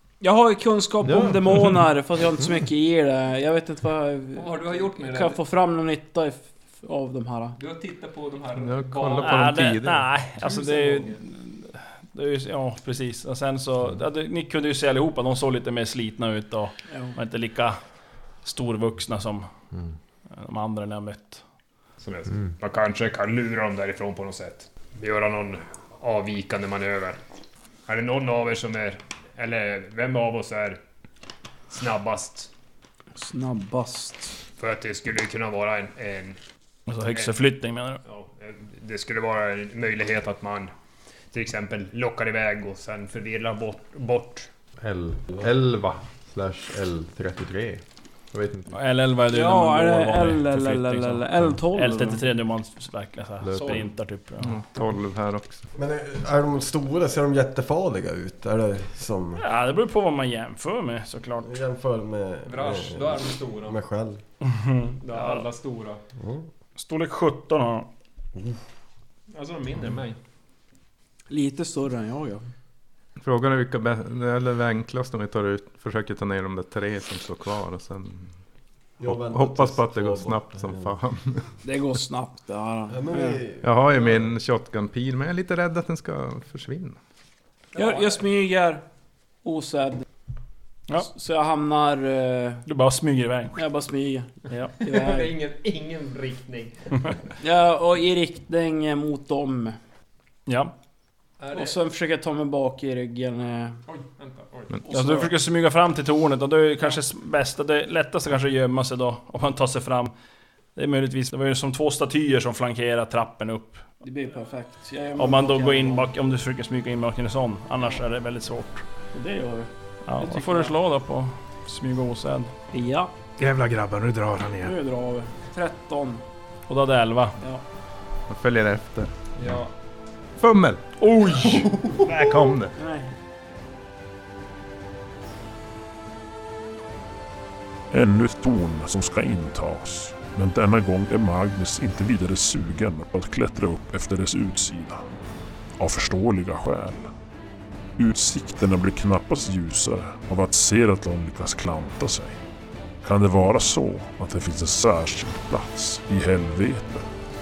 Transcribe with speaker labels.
Speaker 1: Jag har ju kunskap
Speaker 2: Ja.
Speaker 1: om demoner fast jag har inte så mycket i det. Jag vet inte vad jag...
Speaker 3: Vad har du har gjort med
Speaker 1: Kan jag
Speaker 3: det?
Speaker 1: få fram någon nytta if- av de här?
Speaker 3: Du har tittat på de här...
Speaker 4: Jag
Speaker 3: barnen.
Speaker 4: kollar på
Speaker 3: Ah,
Speaker 4: dem
Speaker 5: Nej, det,
Speaker 4: tidigare.
Speaker 5: nej, alltså det är ju... Det är ju, ja precis. Och sen så...
Speaker 4: Mm.
Speaker 5: Ja, det, ni kunde ju se allihopa, de såg lite mer slitna ut och
Speaker 1: Jo.
Speaker 5: var inte lika storvuxna som
Speaker 4: Mm.
Speaker 5: de andra ni har mött.
Speaker 6: Som helst. Man kanske kan lura dem därifrån på något sätt. Göra någon avvikande manöver. Är det någon av er som är... Eller vem av oss är snabbast?
Speaker 1: Snabbast.
Speaker 6: För att det skulle ju kunna vara en... en
Speaker 5: Alltså högstförflyttning menar du?
Speaker 6: ja, det skulle vara en möjlighet att man till exempel lockar iväg och sen förvirrar bort... bort.
Speaker 2: L 11 slash L33. Jag vet inte.
Speaker 5: L11 är det
Speaker 1: Ja, är det L, L, L, L, L,
Speaker 5: L12?
Speaker 1: L12?
Speaker 5: L33 det är man verkligen såhär
Speaker 2: Löper.
Speaker 5: sprintar typ. Ja.
Speaker 4: 12 här också.
Speaker 7: Men eh, är de stora? Ser de jättefarliga ut? Är det som...
Speaker 5: Ja, det beror på vad man jämför med såklart.
Speaker 7: Jämför med...
Speaker 3: Brash, då är de stora.
Speaker 7: Med själv.
Speaker 3: Då är alla stora.
Speaker 5: Storlek 17 har de.
Speaker 3: Alltså de är mindre än mig.
Speaker 1: Lite större än jag ja.
Speaker 4: Frågan är vilka bä- eller det enklaste om vi tar ut, försöker ta ner de där tre som står kvar och sen
Speaker 7: Jag
Speaker 4: hop-
Speaker 7: väntar
Speaker 4: hoppas på
Speaker 7: tills
Speaker 4: att det går
Speaker 7: typ två
Speaker 4: snabbt
Speaker 7: bort.
Speaker 4: som
Speaker 7: Ja.
Speaker 4: fan.
Speaker 1: Det går snabbt det här.
Speaker 7: Ja, men vi...
Speaker 4: Jag har ju min shotgun-pil men jag är lite rädd att den ska försvinna.
Speaker 1: Jag, jag smyger osedd.
Speaker 5: Ja.
Speaker 1: S- Så jag hamnar... eh,
Speaker 5: Du bara smyger iväg.
Speaker 1: Jag bara smyger.
Speaker 5: Ja.
Speaker 3: Det är
Speaker 1: iväg.
Speaker 3: ingen, ingen riktning.
Speaker 1: ja, och i riktning eh, mot dem.
Speaker 5: ja.
Speaker 3: Är det...
Speaker 1: Och sen försöker jag ta mig bak i ryggen. eh,
Speaker 3: Oj, vänta. Oj.
Speaker 1: och
Speaker 5: Alltså,
Speaker 1: så-
Speaker 5: du försöker smyga fram till tornet och det är ju kanske s- bästa, det lättaste kanske att gömma sig då om man tar sig fram. Det är möjligtvis, det var ju som två statyer som flankerar trappen upp.
Speaker 1: Det blir perfekt. Jag är
Speaker 5: Om man då
Speaker 1: bak i
Speaker 5: går in
Speaker 1: alla.
Speaker 5: bak, om du försöker smyga in bakom en sån. Annars är det väldigt svårt.
Speaker 1: Och Det gör
Speaker 5: Ja,
Speaker 1: tycker
Speaker 5: då får du
Speaker 1: jag.
Speaker 5: slå då på smyga osedd.
Speaker 1: vi. Ja,
Speaker 4: Jävla grabbar, nu drar han igen.
Speaker 1: nu drar vi. 13.
Speaker 5: Och då hade 11.
Speaker 1: Ja.
Speaker 4: Jag följer efter.
Speaker 3: Ja.
Speaker 4: Fummel! Oj! Där kom det.
Speaker 1: Nej.
Speaker 8: Ännu ett torn som ska intas. Men denna gång är Magnus inte vidare sugen på att klättra upp efter dess utsida. Av förståeliga skäl. Utsikterna blir knappast ljusare av att Seratlon lyckas klanta sig. Kan det vara så att det finns en särskild plats i helvetet